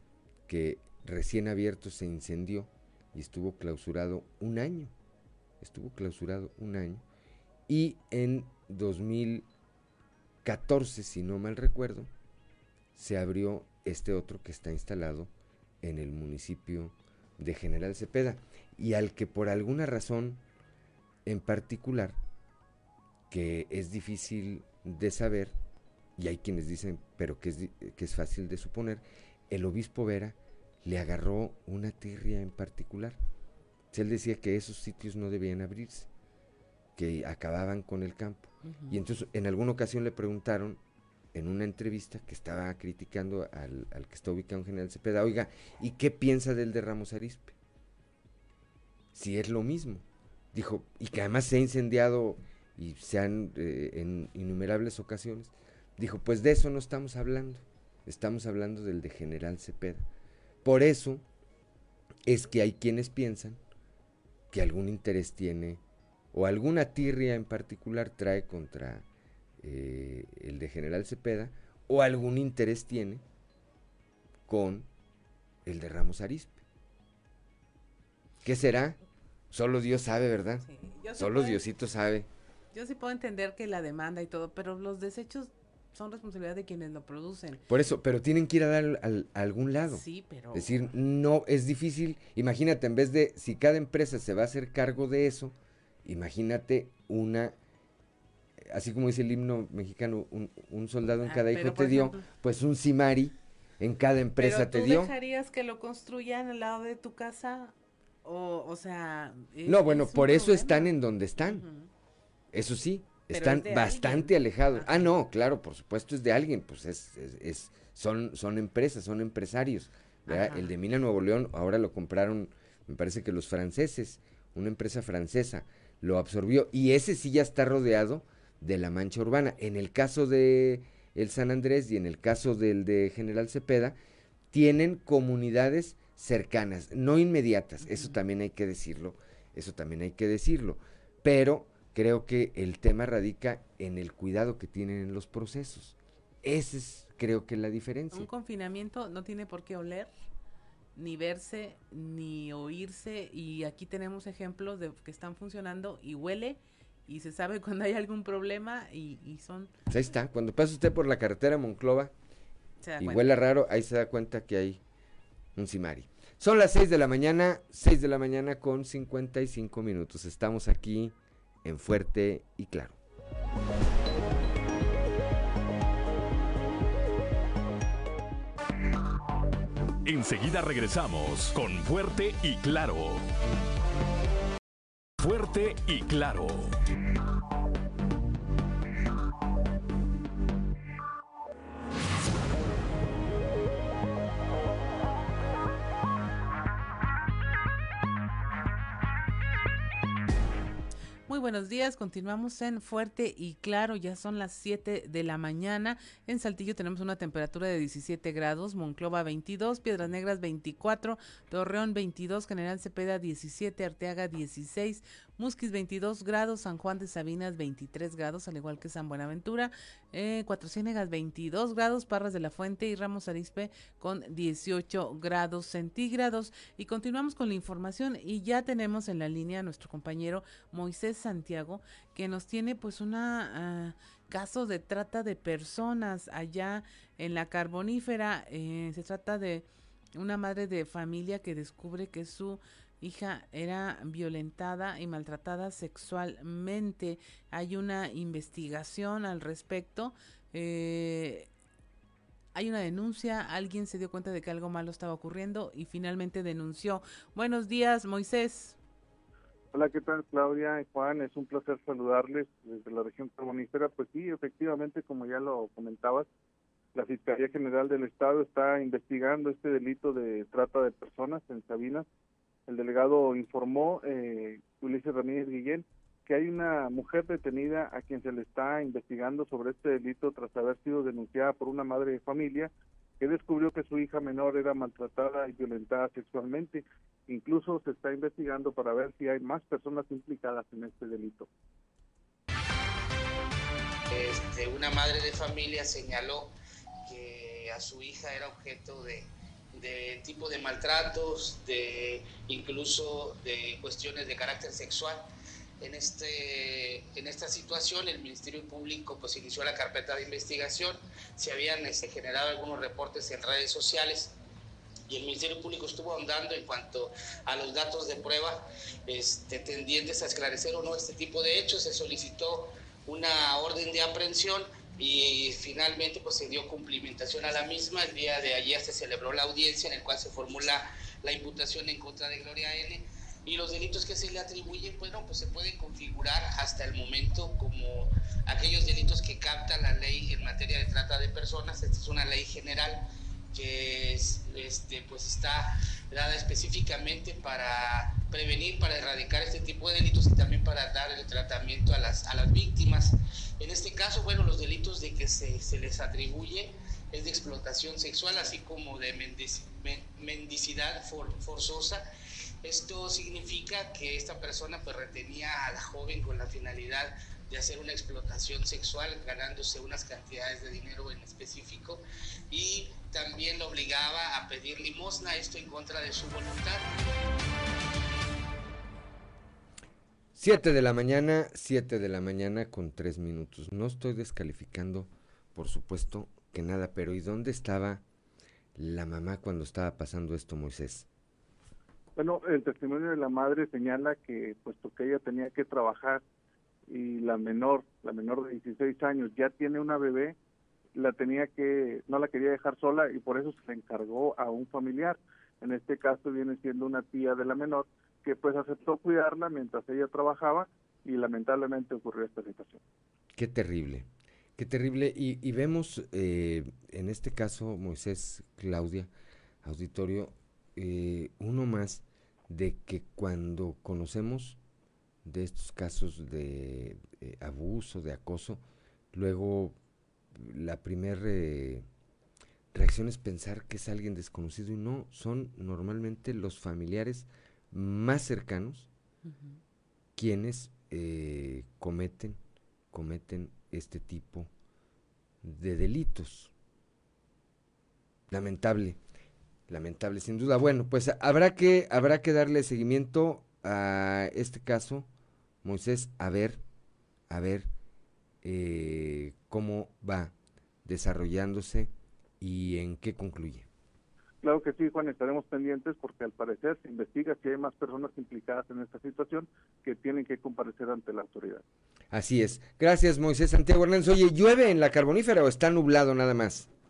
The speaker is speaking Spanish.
que recién abierto se incendió y estuvo clausurado un año estuvo clausurado un año. Y en 2014, si no mal recuerdo, se abrió este otro que está instalado en el municipio de General Cepeda. Y al que por alguna razón en particular, que es difícil de saber, y hay quienes dicen, pero que es, que es fácil de suponer, el obispo Vera le agarró una tirria en particular él decía que esos sitios no debían abrirse, que acababan con el campo. Y entonces en alguna ocasión le preguntaron en una entrevista que estaba criticando al, que está ubicado en General Cepeda, oiga, ¿y qué piensa del de Ramos Arispe? Si es lo mismo. Dijo, y que además se ha incendiado y se han eh, en innumerables ocasiones. Dijo, pues de eso no estamos hablando, estamos hablando del de General Cepeda. Por eso es que hay quienes piensan que algún interés tiene o alguna tirria en particular trae contra eh, el de General Cepeda o algún interés tiene con el de Ramos Arispe. ¿Qué será? Solo Dios sabe, ¿verdad? Solo Diosito sabe. Yo sí puedo entender que la demanda y todo, pero los desechos son responsabilidad de quienes lo producen. Por eso, pero tienen que ir a dar a algún lado. Sí, pero... Es decir, no, es difícil. Imagínate, en vez de, si cada empresa se va a hacer cargo de eso, imagínate una, así como dice el himno mexicano, un, soldado en ah, cada hijo te dio, pues un simari en cada empresa te dio. dejarías que lo construyan al lado de tu casa? O, o sea... no, bueno, por eso están en donde están. Eso sí, están bastante alejados. Ah, no, claro, por supuesto es de alguien, pues es, es, son, son empresas, son empresarios. El de Mina Nuevo León ahora lo compraron, me parece que los franceses, una empresa francesa lo absorbió y ese sí ya está rodeado de la mancha urbana. En el caso de el San Andrés y en el caso del de General Cepeda, tienen comunidades cercanas, no inmediatas, eso también hay que decirlo, eso también hay que decirlo, pero creo que el tema radica en el cuidado que tienen en los procesos. Esa es creo que la diferencia. Un confinamiento no tiene por qué oler, ni verse, ni oírse, y aquí tenemos ejemplos de que están funcionando y huele y se sabe cuando hay algún problema y, son... Pues ahí está, cuando pasa usted por la carretera Monclova y huele raro, ahí se da cuenta que hay un Simari. Son las 6 de la mañana, 6 de la mañana con 55 minutos. Estamos aquí en Fuerte y Claro. Enseguida regresamos con Fuerte y Claro. Fuerte y Claro. Buenos días, continuamos en Fuerte y Claro, ya son las 7 de la mañana. En Saltillo tenemos una temperatura de 17 grados, Monclova 22, Piedras Negras 24, Torreón 22, General Cepeda 17, Arteaga 16, Musquis 22 grados, San Juan de Sabinas 23 grados, al igual que San Buenaventura, eh, Cuatro Ciénegas 22 grados, Parras de la Fuente y Ramos Arispe con 18 grados centígrados. Y continuamos con la información y ya tenemos en la línea a nuestro compañero Moisés Santiago, que nos tiene pues una... Ah, caso de trata de personas allá en la carbonífera. Eh, se trata de una madre de familia que descubre que su hija era violentada y maltratada sexualmente. Hay una investigación al respecto. Eh, hay una denuncia, alguien se dio cuenta de que algo malo estaba ocurriendo y finalmente denunció. Buenos días, Moisés. Hola, ¿qué tal Claudia y Juan? Es un placer saludarles desde la región carbonífera. Pues sí, efectivamente, como ya lo comentabas, la Fiscalía General del Estado está investigando este delito de trata de personas en Sabinas el delegado informó, eh, Ulises Ramírez Guillén, que hay una mujer detenida a quien se le está investigando sobre este delito tras haber sido denunciada por una madre de familia que descubrió que su hija menor era maltratada y violentada sexualmente. Incluso se está investigando para ver si hay más personas implicadas en este delito. Este, una madre de familia señaló que a su hija era objeto de de tipo de maltratos, de incluso de cuestiones de carácter sexual. En, este, en esta situación el Ministerio Público pues inició la carpeta de investigación, se habían este, generado algunos reportes en redes sociales y el Ministerio Público estuvo ahondando en cuanto a los datos de prueba este, tendientes a esclarecer o no este tipo de hechos. Se solicitó una orden de aprehensión y finalmente pues se dio cumplimentación a la misma. El día de ayer se celebró la audiencia en el cual se formula la imputación en contra de Gloria N. Y los delitos que se le atribuyen, bueno, pues se pueden configurar hasta el momento como aquellos delitos que capta la ley en materia de trata de personas. Esta es una ley general que este, pues está dada específicamente para prevenir, para erradicar este tipo de delitos y también para dar el tratamiento a las, a las víctimas. En este caso, bueno, los delitos de que se, se les atribuye es de explotación sexual, así como de mendicidad forzosa. Esto significa que esta persona pues retenía a la joven con la finalidad de hacer una explotación sexual, ganándose unas cantidades de dinero en específico, y también lo obligaba a pedir limosna, esto en contra de su voluntad. 7 de la mañana, 7 de la mañana con 3 minutos. No estoy descalificando, por supuesto, que nada, pero ¿y dónde estaba la mamá cuando estaba pasando esto, Moisés? Bueno, el testimonio de la madre señala que, puesto que ella tenía que trabajar y la menor, la menor de 16 años, ya tiene una bebé, la tenía que, no la quería dejar sola y por eso se le encargó a un familiar. En este caso viene siendo una tía de la menor que pues aceptó cuidarla mientras ella trabajaba y lamentablemente ocurrió esta situación. Qué terrible, qué terrible. Y, vemos eh, en este caso, Moisés, Claudia, auditorio, eh, uno más de que cuando conocemos de estos casos de eh, abuso, de acoso, luego la primer reacción es pensar que es alguien desconocido y no, son normalmente los familiares más cercanos quienes eh, cometen, cometen este tipo de delitos. Lamentable, lamentable sin duda. Bueno, pues habrá que, habrá que darle seguimiento a este caso, Moisés, a ver, a ver eh, cómo va desarrollándose y en qué concluye. Claro que sí, Juan, estaremos pendientes porque al parecer se investiga si hay más personas implicadas en esta situación que tienen que comparecer ante la autoridad. Así es. Gracias, Moisés Santiago Hernández. Oye, ¿llueve en la carbonífera o está nublado nada más?